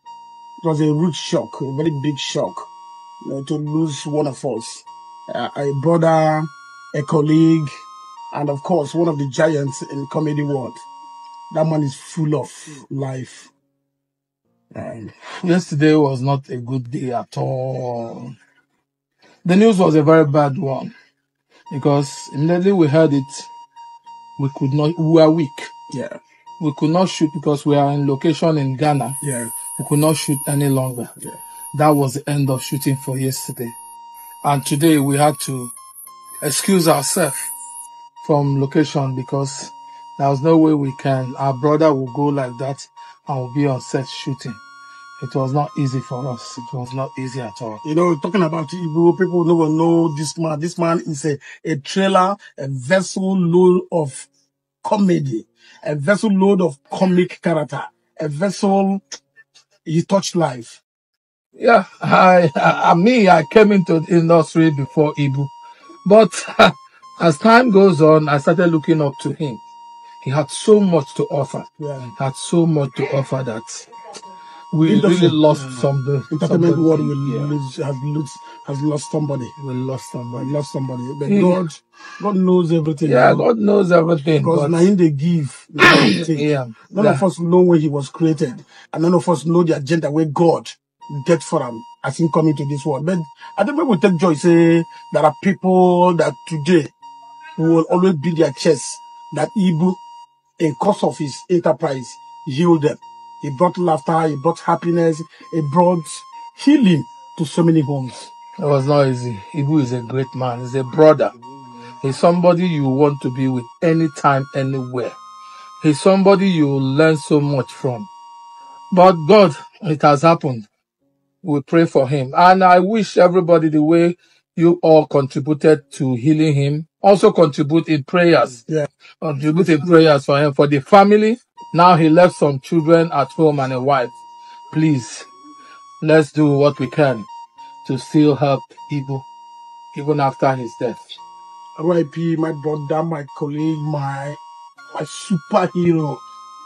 It was a rude shock, a very big shock you know, to lose one of us, uh, a brother, a colleague, and of course, one of the giants in comedy world. That man is full of life. Um, yesterday was not a good day at all. The news was a very bad one because immediately we heard it, we could not, we were weak. Yeah, We could not shoot because we are in location in Ghana. yeah, We could not shoot any longer. yeah. That was the end of shooting for yesterday. And today we had to excuse ourselves from location because there was no way we can, our brother will go like that and will be on set shooting. It was not easy for us. It was not easy at all. You know, talking about Igbo, people never know this man. This man is a, a trailer, a vessel load of comedy, a vessel load of comic character, a vessel, he touched life. Yeah, I, I, me, I came into the industry before Ibu. But as time goes on, I started looking up to him. He had so much to offer. Yeah. He had so much to offer that we really lost yeah. some. Entertainment world will yeah, lose, has, lose, has lost somebody. we lost We somebody. lost somebody. But Yeah. God, God knows everything. Yeah, God knows everything. Because now him they give. they take. yeah, None of us know when he was created, and none of us know the agenda where God get for him as him coming to this world. But I think we take joy say there are people that today who will always beat their chest that Ibu, in course of his enterprise, them. He brought laughter, he brought happiness, he brought healing to so many homes. it was not easy. Ibu is a great man. He's a brother. He's somebody you want to be with anytime, anywhere. He's somebody you learn so much from. But God, it has happened. We pray for him. And I wish everybody the way you all contributed to healing him, also contribute in prayers. Yeah. Contribute in prayers for him, for the family. Now he left some children at home and a wife. Please, let's do what we can to still help Ibu, even after his death. RIP, my brother, my colleague, my my superhero.